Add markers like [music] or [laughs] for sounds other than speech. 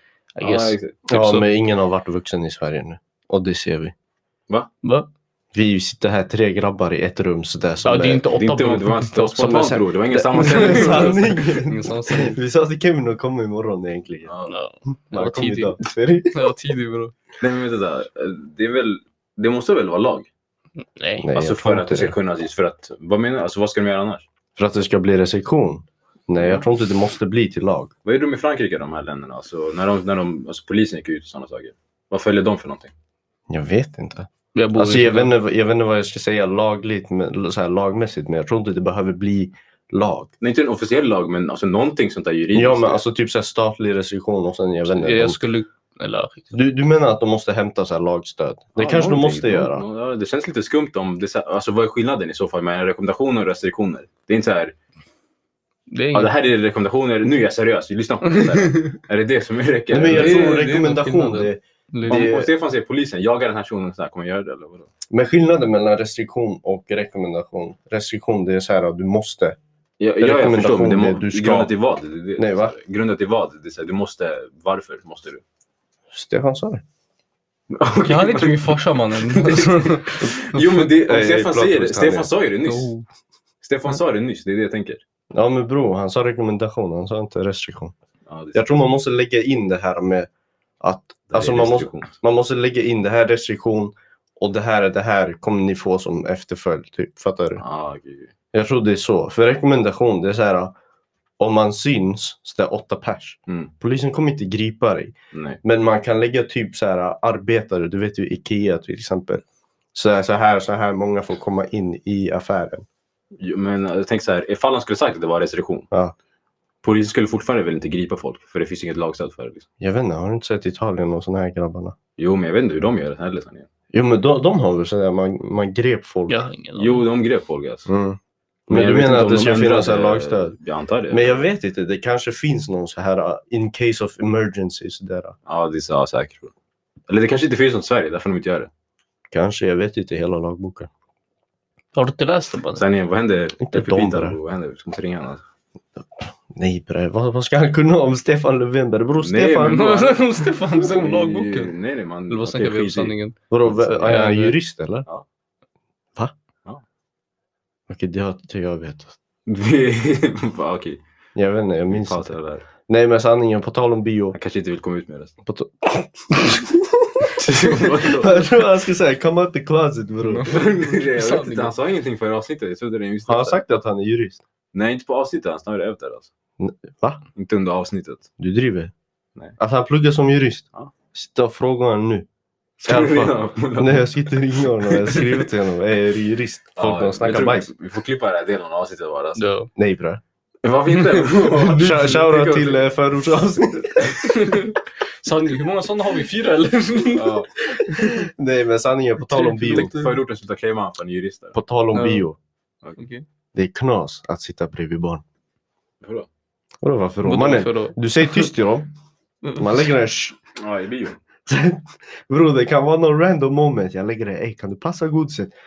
Ja, guess. Typ exakt. Ja, så. men ingen har varit vuxen i Sverige nu. Och det ser vi. Va? Vi sitter här tre grabbar i ett rum sådär som Ja, det är inte Det, [laughs] är åtta inte, bror. det var inte Som jag spontant sa- bror, det var [laughs] ingen är sammanställning. sanningen. Ingen sammanställning. Vi sa till Kevin att komma imorgon egentligen. Ja. Jag var Han kom tidig. idag. Sorry. Jag var tidig bror. Nej, men det, där, det, är väl, det måste väl vara lag? Nej. [laughs] Nej, alltså jag tror för att inte det ska det. kunna... Just för att, vad menar du? Alltså, vad ska de göra annars? För att det ska bli restriktion? Nej, jag tror inte det måste bli till lag. Vad gjorde de i Frankrike, de här länderna? Alltså, när de, när de, alltså, polisen gick ut och sådana saker. Vad följer de för någonting? Jag vet inte. Jag borde Alltså, inte jag, vet gå. inte jag vet inte vad jag ska säga lagligt, men, så här, lagmässigt, men jag tror inte det behöver bli lag. Nej, inte en officiell lag, men alltså, någonting sånt där juridiskt. Ja, men alltså typ så här, statlig restriktion och sen jag vet inte. Jag de- skulle... Eller Du, du menar att de måste hämta så här lagstöd? Det Ja, kanske de någonting. måste göra. Ja, det känns lite skumt om... Det, är så här- alltså, vad är skillnaden i så fall mellan rekommendationer och restriktioner? Det är inte så här, det är ja, inget. det här är rekommendationer, nu är jag seriös, lyssna på det. här. är det det som räcker? Nej, men jag det är- tror det är rekommendation. skillnaden. Det är, Om, det- om Stefan säger polisen, jagar den här personen, så här, kommer jag göra det eller vadå? men skillnaden mellan restriktion och rekommendation. Restriktion, det är så här att du måste. Ja, ja, jag förstår, men det Rekommendation, må, det du ska- grundat i vad? Det, det, Nej, va? Grundat i vad? Det, är så här, du måste, varför [laughs] måste du? Stefan sa det. Jag hade inte min farsa [laughs] mannen. [laughs] jo, men det, om Nej, Stefan plot säger det. twist, han är- Stefan sa ju det nyss. Jo. Stefan sa det nyss, det är det jag tänker. Ja, men bro, han sa rekommendation. Han sa inte restriktion. Ja, det är- Jag tror man måste lägga in det här med att det är alltså, man måste- restriktion. man måste lägga in det här restriktion och det här är det här kommer ni få som efterföljd. Typ. Fattar du? Ja, Ah, okej, okej. Jag tror det är så. För rekommendation, det är så här. Om man syns, så det är åtta pers. Mm. Polisen kommer inte gripa dig. Nej. Men man kan lägga typ så här arbetare, du vet ju Ikea till exempel. Så här, så här, så här många får komma in i affären. Jo, Men jag tänker så här, ifall han skulle sagt att det var restriktion. Ja. Polisen skulle fortfarande väl inte gripa folk, för det finns inget lagstöd för det. Liksom. Jag vet inte, har du inte sett Italien och såna här grabbarna? Jo, men jag vet inte hur de gör det liksom. heller. sanningen. Jo men de, de har väl sådär, man, man grep folk. Jag har ingen aning. Jo, de grep folk alltså. Mm. Men, jag du vet menar inte att om det de ska ändrade- finnas så här lagstöd? Jag antar det. Men jag vet inte, det kanske finns någon så här uh, in case of emergency uh. sådär. Ja, det är så, ja, säkert. Eller det kanske inte finns något i Sverige, därför de inte gör det. Kanske, jag vet inte hela lagboken. Har du inte läst den [laughs] mannen? Sen igen, vad händer? Inte Pepita, de där. bro? Vad händer? Ska man inte ringa honom? Nej bre, vad, vad ska han kunna om Stefan Löfven bre? Bror Nej, Stefan, men- Stefan som lagboken. Nej, nej, man. Eller vad snackar vi om [laughs] sanningen? vadå, v- är han Nej. jurist eller? Alltså, Ja. Va? Ja. Okej, det har- tycker jag vet. Bara, Okej, Jag vet inte, jag vi minns pausar inte. där. Nej men sanningen, på tal om bio. [laughs] Han kanske inte vill komma ut med det. På [laughs] to- [laughs] Vadå? jag tror han skulle säga come out the closet bror. Mm. Jag vet inte, Sanningen. han sa ingenting förra avsnittet. Jag trodde det Har han visste. sagt att han är jurist? Nej, inte på avsnittet. Han snarare efter. Alltså. Va? Inte under avsnittet. Du driver? Nej. Att han pluggar som jurist? Ja. Sitta och fråga honom nu. I alla fall. [laughs] Nej, jag sitter och ringer honom. Jag har skrivit till honom. Är du jurist? Folk Ja, de jag snackar tror bajs. Vi får klippa den här delen av avsnittet bara. Alltså. Ja. Nej bre. Varför [laughs] inte? [laughs] Shou- Shoutout till eh, förortsavsnittet. Sanningen, hur många sådana har vi? Fyra eller? Ja, Nej men sanningen, på tal om bio. [laughs] tänk förorten slutar claima honom för han är jurist. där. På tal om Ja. bio. Okej. Det är knas att sitta bredvid barn. Vadå? Vadå varför då? Vadå Mannen, för då? du säger tyst till dem. Mm. Man lägger en sh- [laughs] Ja, i bio. Bro, det kan vara någon random moment. Jag lägger det. Ey, kan du passa godiset?